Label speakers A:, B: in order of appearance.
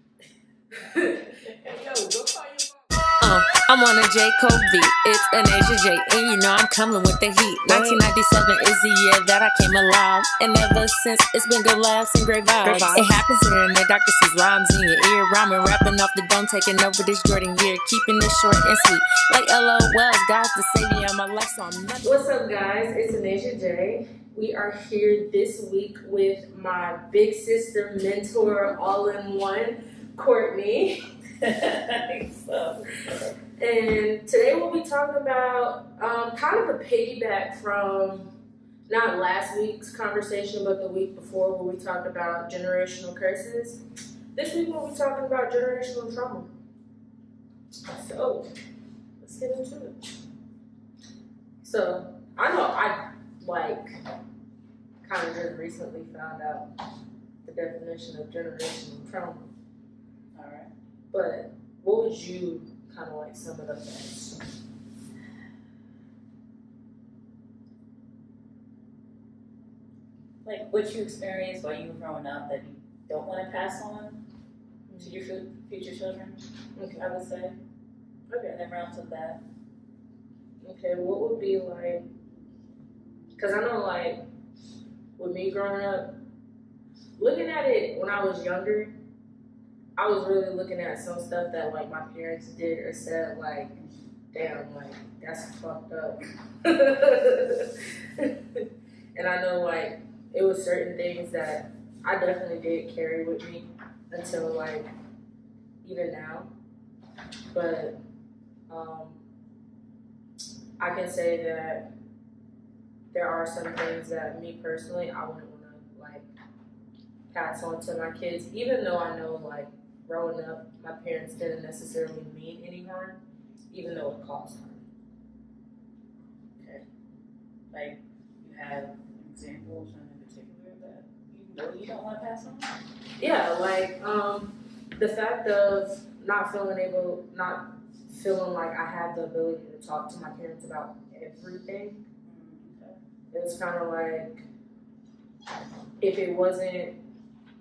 A: hey, yo, go call your mom.
B: Uh, I'm on a J. Cole beat. It's Anazjah J, and you know I'm coming with the heat. 1997 is the year that I came alive, and ever since it's been good laughs and great vibes.
A: Great vibes.
B: It happens here and there. Dr. C's rhymes in your ear, rhyming, rapping off the dome, taking over this Jordan year, keeping it short and sweet. Like LOL, God's the savior of my life, so I'm not.
A: What's up, guys? It's Anazjah J. We are here this week with my big sister, mentor, all in one, Courtney.
C: so,
A: And today we'll be talking about um, kind of a piggyback from not last week's conversation, but the week before where we talked about generational curses. This week we'll be talking about generational trauma. So let's get into it. So I know I like kind of just recently found out the definition of generational trauma. But what would you kind of like sum it up as?
C: Like what you experienced while you were growing up that you don't want to pass on to your fu- future children,
A: Okay.
C: I would say.
A: Okay.
C: In the realms of that.
A: Okay. What would be like? Because I know, like, with me growing up, looking at it when I was younger, I was really looking at some stuff that like my parents did or said, like, damn, like that's fucked up. and I know, like, it was certain things that I definitely did carry with me until like even now. But um, I can say that there are some things that me personally I wouldn't want to like pass on to my kids, even though I know like growing up my parents didn't necessarily mean any harm, even though it caused harm. Okay.
C: Like you have examples in particular that you know you don't want to pass on.
A: Yeah, like um, the fact of not feeling able, not feeling like I had the ability to talk to my parents about everything.
C: Okay.
A: It was kind of like if it wasn't,